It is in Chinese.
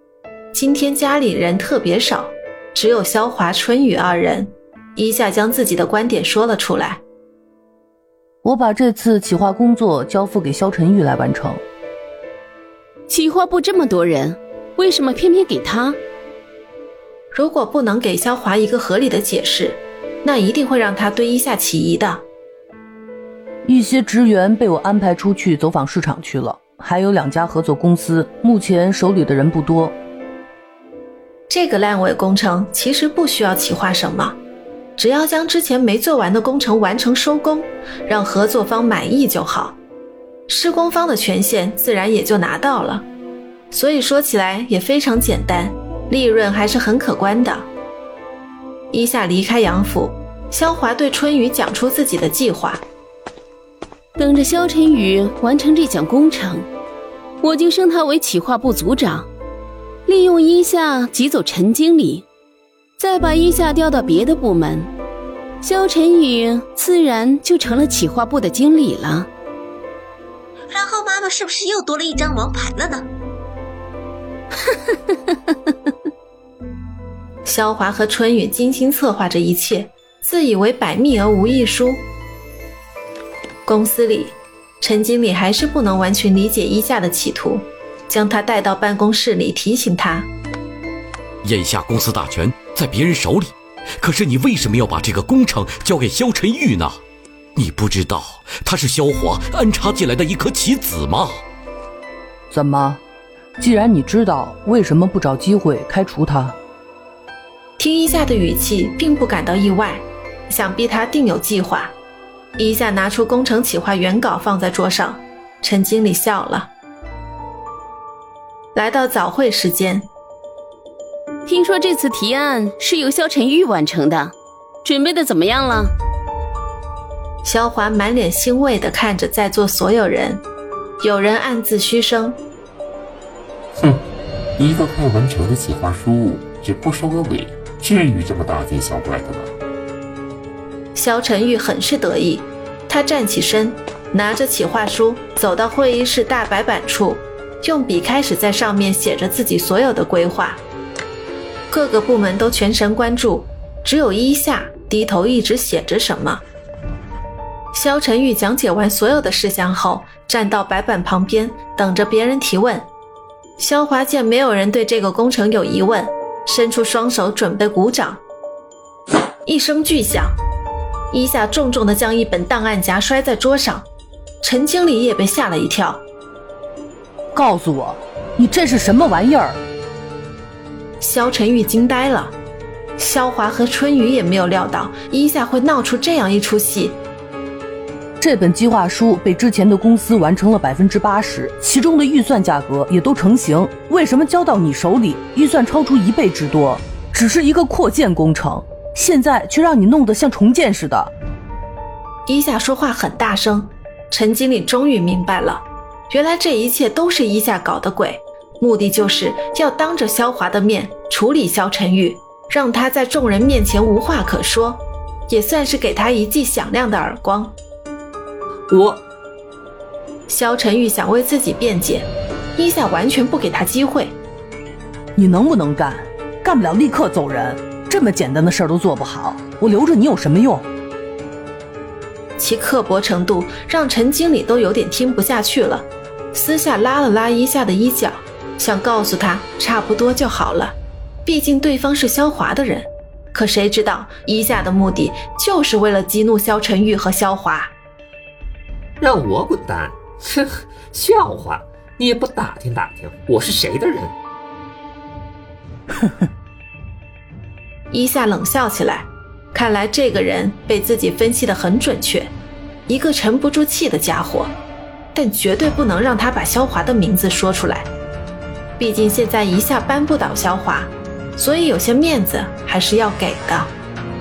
今天家里人特别少，只有肖华、春雨二人。一下将自己的观点说了出来：“我把这次企划工作交付给肖晨玉来完成。企划部这么多人，为什么偏偏给他？如果不能给肖华一个合理的解释，那一定会让他对一下起疑的。”一些职员被我安排出去走访市场去了，还有两家合作公司，目前手里的人不多。这个烂尾工程其实不需要企划什么，只要将之前没做完的工程完成收工，让合作方满意就好，施工方的权限自然也就拿到了。所以说起来也非常简单，利润还是很可观的。伊夏离开杨府，萧华对春雨讲出自己的计划。等着萧晨宇完成这项工程，我就升他为企划部组长。利用一下挤走陈经理，再把一下调到别的部门，肖晨宇自然就成了企划部的经理了。然后妈妈是不是又多了一张王牌了呢？肖华和春雨精心策划着一切，自以为百密而无一疏。公司里，陈经理还是不能完全理解衣架的企图。将他带到办公室里，提醒他：眼下公司大权在别人手里，可是你为什么要把这个工程交给萧晨玉呢？你不知道他是萧华安插进来的一颗棋子吗？怎么？既然你知道，为什么不找机会开除他？听一下的语气，并不感到意外，想必他定有计划。一下拿出工程企划原稿放在桌上，陈经理笑了。来到早会时间，听说这次提案是由肖晨玉完成的，准备的怎么样了？肖华满脸欣慰地看着在座所有人，有人暗自嘘声：“哼，一个快完成的企划书也不收个尾，至于这么大惊小怪的吗？”萧晨玉很是得意，他站起身，拿着企划书走到会议室大白板处。用笔开始在上面写着自己所有的规划，各个部门都全神贯注，只有一夏低头一直写着什么。萧晨玉讲解完所有的事项后，站到白板旁边等着别人提问。萧华见没有人对这个工程有疑问，伸出双手准备鼓掌。一声巨响，一夏重重地将一本档案夹摔在桌上，陈经理也被吓了一跳。告诉我，你这是什么玩意儿？萧晨玉惊呆了，萧华和春雨也没有料到伊夏会闹出这样一出戏。这本计划书被之前的公司完成了百分之八十，其中的预算价格也都成型，为什么交到你手里，预算超出一倍之多？只是一个扩建工程，现在却让你弄得像重建似的。伊夏说话很大声，陈经理终于明白了。原来这一切都是伊夏搞的鬼，目的就是要当着萧华的面处理萧晨玉，让他在众人面前无话可说，也算是给他一记响亮的耳光。我，萧晨玉想为自己辩解，伊夏完全不给他机会。你能不能干？干不了立刻走人。这么简单的事儿都做不好，我留着你有什么用？其刻薄程度让陈经理都有点听不下去了。私下拉了拉一下的衣角，想告诉他差不多就好了，毕竟对方是萧华的人。可谁知道一下的目的就是为了激怒萧晨玉和萧华，让我滚蛋！哼，笑话！你也不打听打听我是谁的人？呵呵，一下冷笑起来，看来这个人被自己分析的很准确，一个沉不住气的家伙。但绝对不能让他把萧华的名字说出来，毕竟现在一下扳不倒萧华，所以有些面子还是要给的。